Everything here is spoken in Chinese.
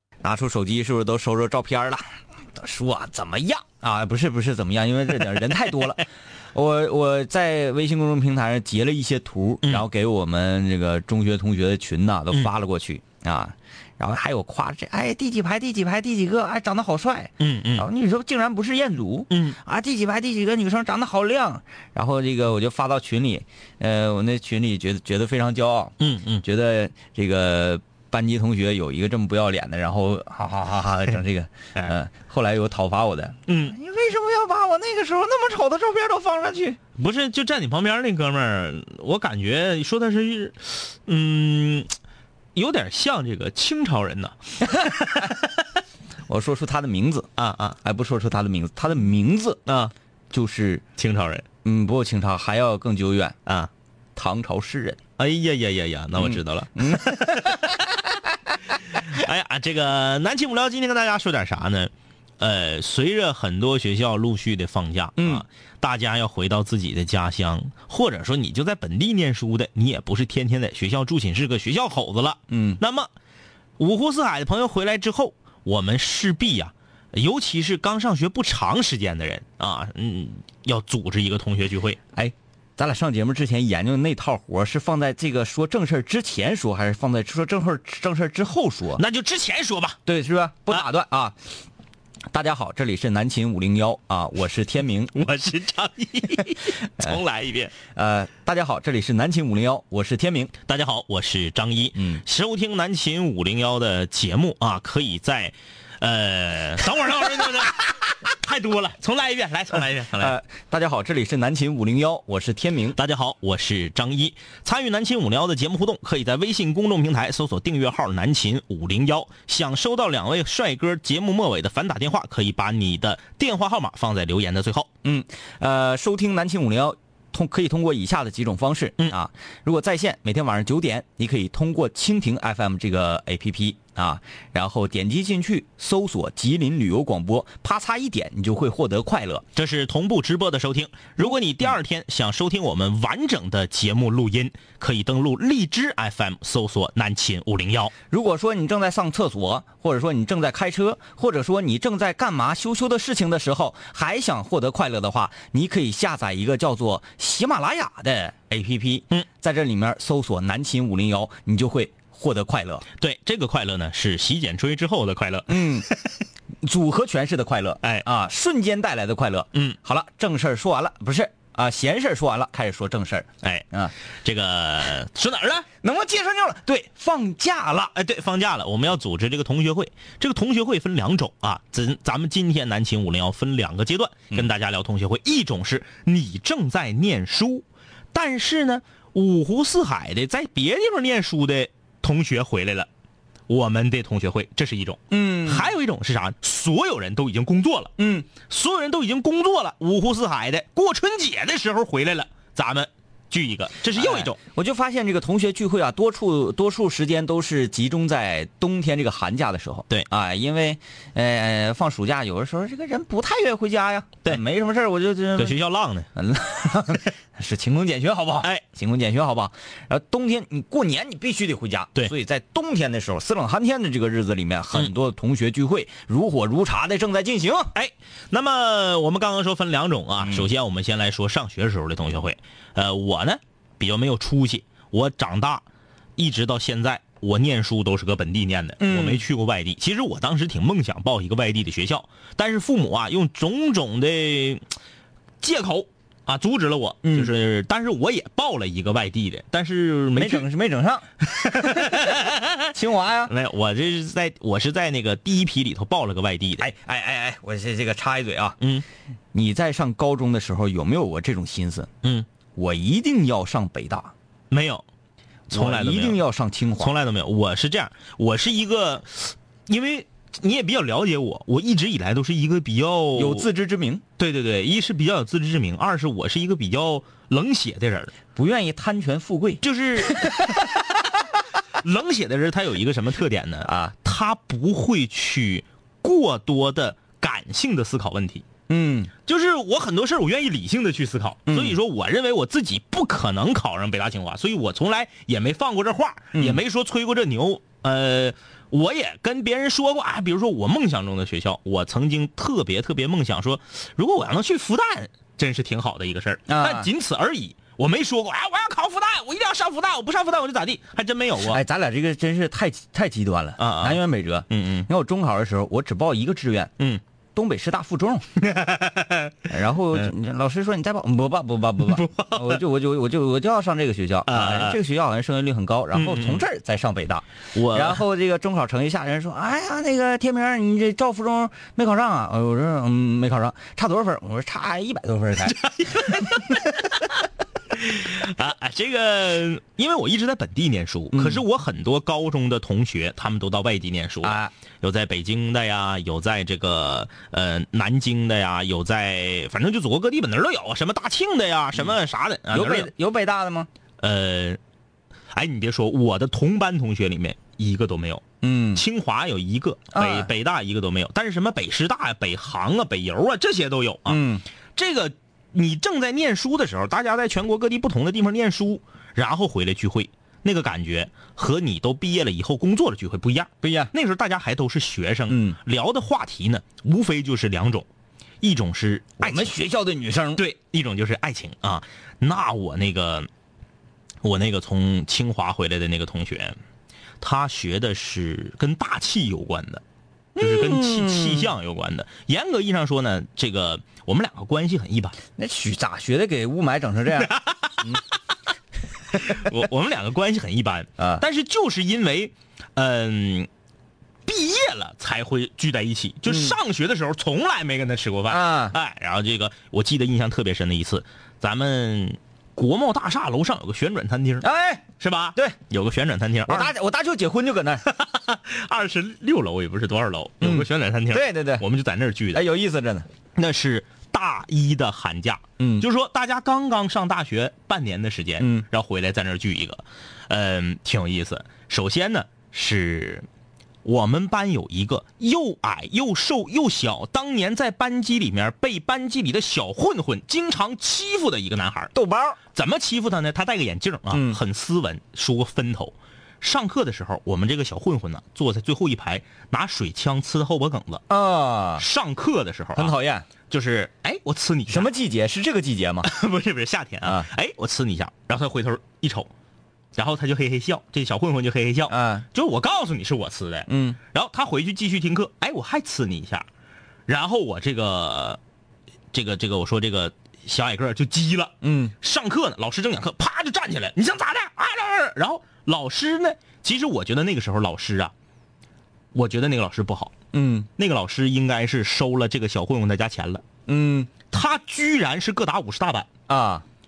拿出手机是不是都收收照片了？说、啊、怎么样啊？不是不是怎么样，因为这点人太多 了。我我在微信公众平台上截了一些图，嗯然后给我们这个中学同学的群呐、都发了过去、嗯啊。然后还有夸这哎第几排第几排第几个哎长得好帅，嗯然嗯后你说竟然不是彦祖，嗯啊，第几排第几个女生长得好靓，然后这个我就发到群里，呃，我那群里觉得觉得非常骄傲，嗯嗯，觉得这个班级同学有一个这么不要脸的，然后哈哈哈哈整 这个，哎嗯、后来有讨伐我的，嗯，你为什么要把我那个时候那么丑的照片都放上去？不是，就站你旁边那哥们儿，我感觉说他是，嗯，有点像这个清朝人呐。我说出他的名字，啊啊哎，不说出他的名字，他的名字啊，就是，清朝人嗯，不过清朝还要更久远，啊！唐朝诗人。哎呀呀呀呀，那我知道了。 哎呀，这个南秦五聊今天跟大家说点啥呢？呃，随着很多学校陆续的放假，嗯啊，大家要回到自己的家乡，或者说你就在本地念书的，你也不是天天在学校住寝室个学校口子了。嗯那么，五湖四海的朋友回来之后，我们势必呀、尤其是刚上学不长时间的人啊，嗯，要组织一个同学聚会。哎，咱俩上节目之前研究的那套活儿是放在这个说正事儿之前说，还是放在说正事儿正事儿之后说？那就之前说吧。 对，是吧？不打断啊。大家好，这里是南秦五零幺啊，我是天明。我是张毅，重来一遍。呃，大家好，这里是南秦五零幺，我是天明。大家好，我是张一。嗯，收听南秦五零幺的节目啊，可以在，呃，等会儿，等会儿，等会儿，太多了，重来一遍，来，重来一遍，重来一遍。呃，大家好，这里是南秦五零幺，我是天明。大家好，我是张一。参与南秦五零幺的节目互动，可以在微信公众平台搜索订阅号“南秦五零幺”。想收到两位帅哥节目末尾的反打电话，可以把你的电话号码放在留言的最后。嗯，呃，收听南秦五零幺。通可以通过以下的几种方式、嗯啊，如果在线，每天晚上九点，你可以通过蜻蜓 FM 这个 APP 啊，然后点击进去搜索吉林旅游广播，啪嚓一点，你就会获得快乐。这是同步直播的收听。如果你第二天想收听我们完整的节目录音，可以登录荔枝 FM 搜索“南秦五零幺如果说你正在上厕所，或者说你正在开车，或者说你正在干嘛羞羞的事情的时候，还想获得快乐的话，你可以下载一个叫做喜马拉雅的 APP，嗯，在这里面搜索“南秦五零幺”，你就会获得快乐，”。对，这个快乐呢是洗剪吹之后的快乐。嗯，组合拳式的快乐，哎啊，瞬间带来的快乐，嗯，好了，正事儿说完了，不是啊，闲事儿说完了，开始说正事儿哎，啊，这个说哪儿了？能不能接上尿了？对，放假了，哎，对，放假了，我们要组织这个同学会。这个同学会分两种啊，咱咱们今天南秦五零幺分两个阶段嗯跟大家聊同学会，一种是你正在念书，但是呢，五湖四海的在别地方念书的同学回来了，我们的同学会，这是一种。嗯还有一种是啥？所有人都已经工作了，嗯，所有人都已经工作了，五湖四海的过春节的时候回来了，咱们聚一个，这是又一种。哎我就发现这个同学聚会啊，多处多数时间都是集中在冬天这个寒假的时候。对啊，因为呃放暑假，有的时候这个人不太愿意回家呀。对没什么事儿我就搁这嗯学校浪呢， 是勤工俭学，好不好？哎，勤工俭学，好不好？然后冬天你过年你必须得回家，对所以在冬天的时候，四冷寒天的这个日子里面，很多同学聚嗯会如火如茶的正在进行。哎，那么我们刚刚说分两种嗯啊，首先我们先来说上学时候的同学会。呃，我呢比较没有出息，我长大一直到现在，我念书都是搁本地念的，嗯我没去过外地。其实我当时挺梦想报一个外地的学校，但是父母啊用种种的呃借口啊阻止了我，嗯就是但是我也报了一个外地的，但是没去。整没整 上，清华呀。没有，我这是在我是在那个第一批里头报了个外地的。哎哎哎哎，我这这个插一嘴啊，嗯你在上高中的时候有没有过这种心思？嗯，我一定要上北大，没有，从来我都没一有定要上清华。从来都没有。我是这样，我是一个，因为你也比较了解我，我一直以来都是一个比较有自知之明，对对对，一是比较有自知之明，二是我是一个比较冷血的人儿，不愿意贪权富贵。就是 冷血的人他有一个什么特点呢？啊，他不会去过多的感性的思考问题。嗯就是我很多事儿我愿意理性的去思考，所以说我认为我自己不可能考上北大清华，所以我从来也没放过这话，嗯也没说吹过这牛。呃，我也跟别人说过啊，比如说我梦想中的学校，我曾经特别特别梦想说，如果我要能去复旦，真是挺好的一个事儿，啊但仅此而已。我没说过，哎，我要考复旦，我一定要上复旦，我不上复旦我就咋地，还真没有过。哎，咱俩这个真是太太极端了，啊啊南辕北辙。嗯你看我中考的时候，我只报一个志愿，嗯东北师大附 中，然后老师说你再报不报不嗯 报不报，我就我就我就我就要上这个学校啊啊这个学校好像升学率很高，然后嗯嗯从这儿再上北大，嗯，我然后这个中考成绩下，人说哎呀那个天明你这赵附中没考上啊，呃我说嗯没考上，差多少分？我说差一百多分 才， 啊，哎这个因为我一直在本地念书，嗯可是我很多高中的同学他们都到外地念书了啊，有在北京的呀，有在这个呃南京的呀，有在反正就祖国各地吧，哪儿都有，什么大庆的呀，什么啥的，啊、嗯有哪儿都北有北大的吗？呃，哎，你别说，我的同班同学里面一个都没有，嗯清华有一个，北、啊北大一个都没有，但是什么北师大呀、北航啊、北邮啊这些都有啊，嗯这个你正在念书的时候，大家在全国各地不同的地方念书，然后回来聚会，那个感觉和你都毕业了以后工作了聚会不一样。不一样，那时候大家还都是学生，嗯聊的话题呢，无非就是两种，一种是我爱情们，学校的女生对，一种就是爱情啊。那我那个，我那个从清华回来的那个同学，他学的是跟大气有关的，就是跟嗯气、气象有关的。严格意义上说呢，这个我们两个关系很一般。那学咋学的给雾霾整成这 样？ 我我们两个关系很一般啊但是就是因为，嗯、毕业了才会聚在一起，就上学的时候从来没跟他吃过饭嗯啊哎，然后这个我记得印象特别深的一次，咱们国贸大厦楼上有个旋转餐厅，哎，是吧？对，有个旋转餐厅，我大我大舅结婚就搁那儿，二十六楼也不是多少楼，有个旋转餐厅，嗯对对对我们就在那儿聚的哎，，有意思着呢。那是大一的寒假，嗯就是说大家刚刚上大学半年的时间，嗯，然后回来在那儿聚一个，嗯，挺有意思。首先呢是。我们班有一个又矮又瘦又小，当年在班级里面被班级里的小混混经常欺负的一个男孩儿。豆包，怎么欺负他呢？他戴个眼镜啊，嗯很斯文，梳个分头。上课的时候，我们这个小混混呢，坐在最后一排，拿水枪呲他后脖梗子。啊，上课的时候、啊，很讨厌。就是哎，我呲你一下什么？季节？是这个季节吗？ 不是不是夏天啊啊！哎，我呲你一下，然后他回头一瞅，然后他就嘿嘿笑，这小混混就嘿嘿笑， 啊，就是我告诉你是我呲的，嗯，然后他回去继续听课，哎，我还呲你一下，然后我这个这个这个我说这个小矮个儿就急了，嗯，上课呢，老师正讲课，啪就站起来，你想咋的？哎，老师，然后老师呢，其实我觉得那个时候老师啊，我觉得那个老师不好，嗯，那个老师应该是收了这个小混混他家钱了。嗯，他居然是各打五十大板。啊，